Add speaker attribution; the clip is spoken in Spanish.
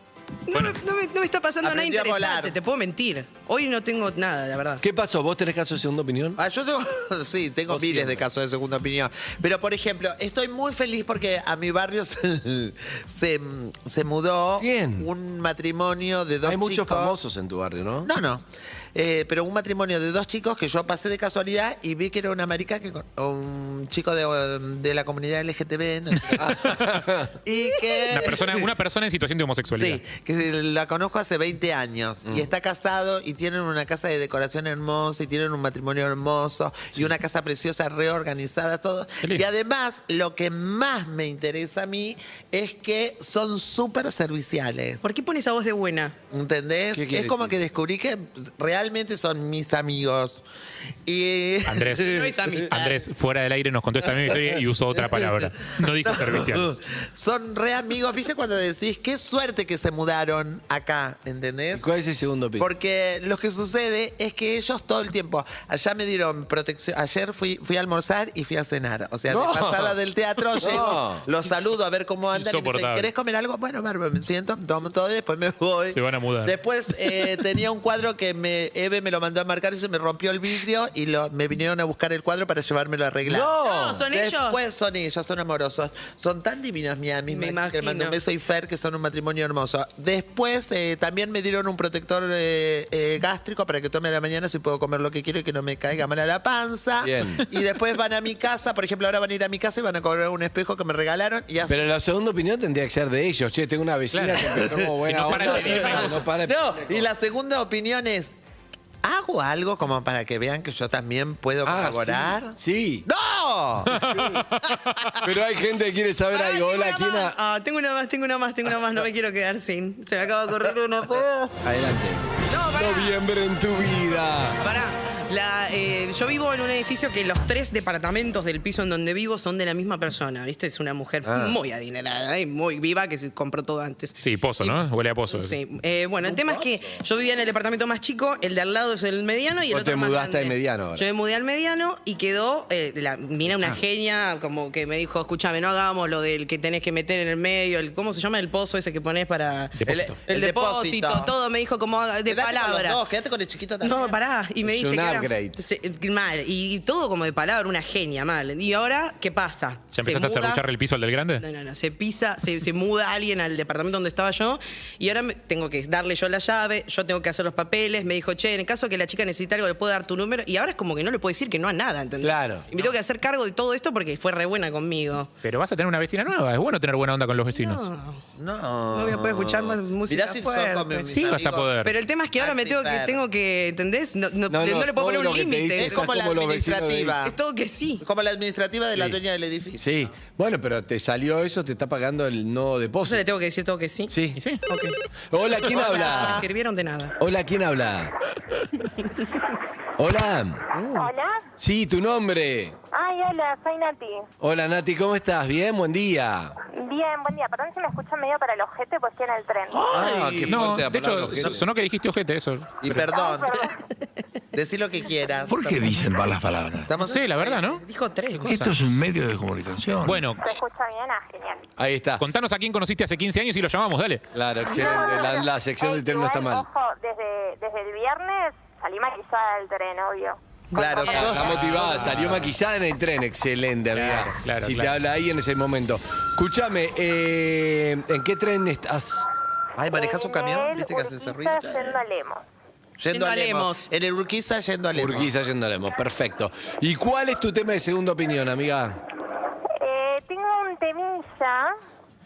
Speaker 1: No, me- no me, no me está pasando nada
Speaker 2: Aprendí a
Speaker 1: interesante,
Speaker 2: volar.
Speaker 1: te puedo mentir. Hoy no tengo nada, la verdad.
Speaker 3: ¿Qué pasó? ¿Vos tenés caso de segunda opinión?
Speaker 2: Ah, yo tengo, sí, tengo miles de casos de segunda opinión. Pero, por ejemplo, estoy muy feliz porque a mi barrio se, se, se mudó
Speaker 3: ¿Quién?
Speaker 2: un matrimonio de dos
Speaker 3: Hay muchos
Speaker 2: chicos.
Speaker 3: famosos en tu barrio, ¿no?
Speaker 2: No, no. Eh, pero un matrimonio de dos chicos que yo pasé de casualidad y vi que era una marica, que, con- un chico de, de la comunidad LGTB. no sé qué. y que...
Speaker 4: Una persona, una persona en situación de homosexualidad.
Speaker 2: Sí, que se- la conozco hace 20 años
Speaker 4: Mm.
Speaker 2: y está casado y tienen una casa de decoración hermosa y tienen un matrimonio hermoso y una casa preciosa reorganizada, todo.
Speaker 4: Qué lindo.
Speaker 2: Y además, lo que más me interesa a mí es que son súper serviciales.
Speaker 1: ¿Por qué pones a voz de buena?
Speaker 2: ¿Entendés?
Speaker 3: ¿Qué quiere
Speaker 2: Es como
Speaker 3: decir?
Speaker 2: que descubrí que realmente son mis amigos. Y...
Speaker 1: No es
Speaker 4: Andrés.
Speaker 1: amistad.
Speaker 4: Andrés, fuera del aire, nos contó esta misma historia y usó otra palabra. No dijo serviciales.
Speaker 2: Son re amigos, ¿viste? Cuando decís, qué suerte que se mudaron acá,
Speaker 3: ¿Y
Speaker 2: ¿entendés?
Speaker 3: ¿Cuál es el segundo opinión?
Speaker 2: Porque lo que sucede es que ellos todo el tiempo, allá me dieron protección, ayer fui, fui a almorzar y fui a cenar. O sea,
Speaker 3: No.
Speaker 2: de pasada del teatro llego, los saludo a ver cómo andan y me dicen,
Speaker 4: Insoportable.
Speaker 2: ¿querés comer algo? Bueno, bárbaro, me siento, tomo todo y después me voy.
Speaker 4: Se van a mudar.
Speaker 2: Después eh, tenía un cuadro que me, Eve me lo mandó a marcar y se me rompió el vidrio y lo- me vinieron a buscar el cuadro para llevármelo a arreglar.
Speaker 3: ¡No!
Speaker 1: No, son ellos.
Speaker 2: Después son ellos, son amorosos. Son tan divinos, mi amiga.
Speaker 1: Me
Speaker 2: que le mando
Speaker 1: imagino.
Speaker 2: un beso y Fer, que son un matrimonio hermoso. Después eh, también me dieron un protector eh, eh, gástrico para que tome a la mañana si puedo comer lo que quiero y que no me caiga mal a la panza.
Speaker 3: Bien.
Speaker 2: Y después van a mi casa, por ejemplo, ahora van a ir a mi casa y van a cobrar un espejo que me regalaron y hacen-
Speaker 3: Pero la segunda opinión tendría que ser de ellos. Che, tengo una vecina
Speaker 4: Claro.
Speaker 3: que empezó como buena
Speaker 4: Y no para de
Speaker 3: onda,
Speaker 4: pedirme
Speaker 3: no
Speaker 4: cosas.
Speaker 3: para de-
Speaker 2: No, y la segunda opinión es, ¿hago algo como para que vean que yo también puedo
Speaker 3: Ah, sí.
Speaker 2: colaborar?
Speaker 3: Sí.
Speaker 2: ¡No!
Speaker 3: Pero hay gente que quiere saber algo.
Speaker 1: tengo,
Speaker 3: Hola,
Speaker 1: una
Speaker 3: ¿quién
Speaker 1: más.
Speaker 3: ha-
Speaker 1: Ah, tengo una más, tengo una más, tengo una más. No me quiero quedar sin. Se me acaba de correr una. ¿Puedo?
Speaker 3: Adelante.
Speaker 1: No, pará.
Speaker 3: Noviembre en tu vida.
Speaker 1: Pará. La, eh, yo vivo en un edificio que los tres departamentos del piso en donde vivo son de la misma persona, ¿viste? Es una mujer
Speaker 3: Ah.
Speaker 1: muy adinerada y muy viva que se compró todo antes.
Speaker 4: Sí, pozo, ¿no? Huele a pozo.
Speaker 1: Sí. Eh, bueno, el tema es que yo vivía en el departamento más chico, el de al lado es el mediano y el
Speaker 3: Vos
Speaker 1: otro
Speaker 3: te
Speaker 1: más
Speaker 3: mudaste al
Speaker 1: grande.
Speaker 3: mediano ahora. Ah.
Speaker 1: Yo me mudé al mediano y quedó, eh, la, mira, una genia como que me dijo, escúchame, no hagamos lo del que tenés que meter en el medio, el, ¿cómo se llama el pozo ese que ponés para...
Speaker 4: Depósito.
Speaker 1: El, depósito, todo me dijo como de
Speaker 2: Quédate con los
Speaker 1: palabra.
Speaker 2: dos, quédate con el chiquito también.
Speaker 1: No, pará. Y me
Speaker 3: Es
Speaker 1: dice
Speaker 3: un
Speaker 1: que era-
Speaker 3: upgrade.
Speaker 1: se- mal. Y, todo como de palabra, una genia, mal. Y ahora, ¿qué pasa? Se
Speaker 4: ¿Ya empezaste a
Speaker 1: muda-
Speaker 4: cerruchar el piso al del grande?
Speaker 1: No, no, no. Se pisa, se, se muda alguien al departamento donde estaba yo. Y ahora me- tengo que darle yo la llave, yo tengo que hacer los papeles. Me dijo, che, en el caso que la chica necesite algo, le puedo dar tu número. Y ahora es como que no le puedo decir que no a nada, ¿entendés?
Speaker 3: Claro.
Speaker 1: Y me tengo que hacer cargo de todo esto porque fue re buena conmigo.
Speaker 4: Pero vas a tener una vecina nueva. Es bueno tener buena onda con los vecinos.
Speaker 2: No.
Speaker 1: No voy a poder escuchar más música
Speaker 2: Mirá si
Speaker 1: fuerte.
Speaker 2: son con mi- mis
Speaker 1: Sí,
Speaker 4: vas a
Speaker 2: amigos.
Speaker 4: poder.
Speaker 1: Pero el tema es que ahora me
Speaker 2: Maxi
Speaker 1: tengo que,
Speaker 2: Fer.
Speaker 1: tengo que, ¿entendés? No, no-
Speaker 3: No, no,
Speaker 1: no le
Speaker 3: todo
Speaker 1: puedo poner
Speaker 3: lo
Speaker 1: un
Speaker 3: que te dice
Speaker 1: límite.
Speaker 2: Es como la
Speaker 3: como los vecinos de-
Speaker 2: administrativa.
Speaker 1: Es todo que sí.
Speaker 2: Como la administrativa de la
Speaker 3: Sí.
Speaker 2: dueña del edificio.
Speaker 3: Sí. Bueno, pero te salió eso, te está pagando el no
Speaker 1: Entonces le
Speaker 3: depósito.
Speaker 1: tengo que decir todo que sí.
Speaker 3: Sí.
Speaker 4: ¿Y sí?
Speaker 1: Ok.
Speaker 3: Hola, ¿quién
Speaker 2: Hola.
Speaker 1: No me
Speaker 3: habla?
Speaker 1: sirvieron de nada.
Speaker 3: Hola, ¿quién habla? Hola.
Speaker 5: Hola.
Speaker 3: Sí, tu nombre.
Speaker 5: Ay, hola, soy Nati.
Speaker 3: Hola, Nati, ¿cómo estás? ¿Bien? Buen día.
Speaker 5: Bien, buen día. Perdón si me escuchan medio para el ojete, pues estoy en el tren.
Speaker 3: Ah, qué
Speaker 4: No,
Speaker 3: fuerte la
Speaker 4: de hecho,
Speaker 3: palabra, ojete.
Speaker 4: sonó que dijiste ojete eso.
Speaker 2: Y perdón. Decí lo que quieras.
Speaker 6: ¿Por qué dicen malas palabras?
Speaker 2: Estamos
Speaker 4: Sí, la verdad, ¿no?
Speaker 1: Dijo tres.
Speaker 6: Esto es un medio de comunicación.
Speaker 4: Bueno,
Speaker 5: ¿Se escucha bien? Ah, genial.
Speaker 3: Ahí está.
Speaker 4: contanos a quién conociste hace 15 años y lo llamamos, dale.
Speaker 3: Claro, excelente. La, la sección
Speaker 5: Ey,
Speaker 3: del tren no está
Speaker 5: igual,
Speaker 3: mal.
Speaker 5: Ojo, desde, desde el viernes salí maquillada del tren, obvio.
Speaker 2: Claro,
Speaker 5: Bueno,
Speaker 2: son
Speaker 3: Está
Speaker 2: dos-
Speaker 3: motivada, salió maquillada en el tren. Excelente, amiga.
Speaker 4: Claro, claro,
Speaker 3: si
Speaker 4: claro.
Speaker 3: te habla ahí en ese momento. Escúchame, eh, ¿en qué tren estás?
Speaker 2: Ay, ¿manejás un
Speaker 5: En
Speaker 2: camión?
Speaker 5: el
Speaker 2: ¿Viste que hace ese ruido?
Speaker 5: Urquiza Yendo a Lemos.
Speaker 2: Yendo a Lemos. En el Urquiza yendo a Lemos.
Speaker 3: Urquiza yendo a Lemos, perfecto. ¿Y cuál es tu tema de segunda opinión, amiga?
Speaker 5: Eh, tengo un temilla